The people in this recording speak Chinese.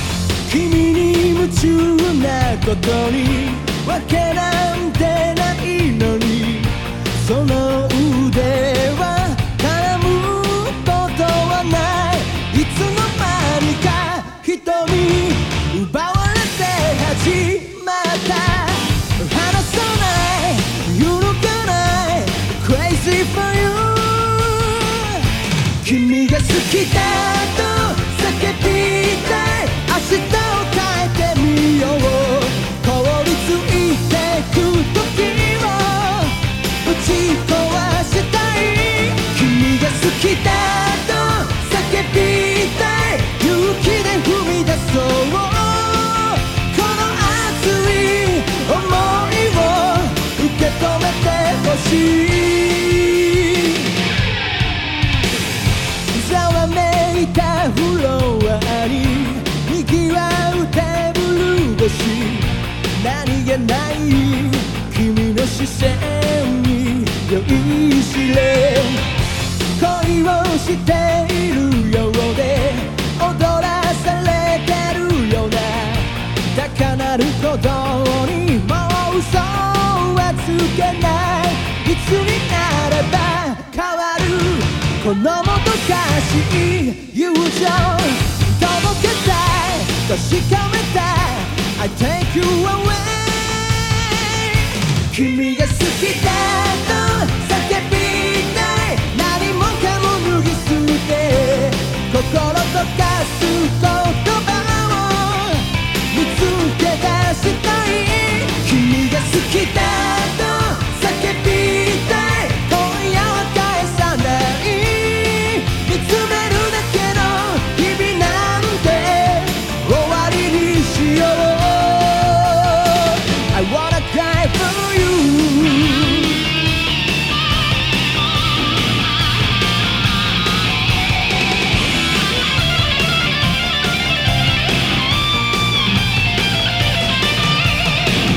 君に夢中なことにわけなんてないのにその腕は絡むことはないいつの間にか瞳奪われて始まった離さない揺るがない Crazy for you 君が好きだと叫びたい明日を変えてみよう凍りついてく時を打ち壊したい君が好きだと叫びたい勇気で踏み出そうこの熱い想いを受け止めてほしいざわめいたフロアににぎわうテーブル越し何気ない君の視線に酔いしれ恋をしているようで踊らされてるような高鳴る鼓動にもう嘘はつけないいつになれば変わるこのもどかしい友情届けたい確かめたい I take you away 君が好きだと叫びたい何もかも脱ぎ捨て心溶かす言葉を見つけ出したい君が好きだと叫びたい今夜は返さない見つめるだけの日々なんて終わりにしよう I wanna die for you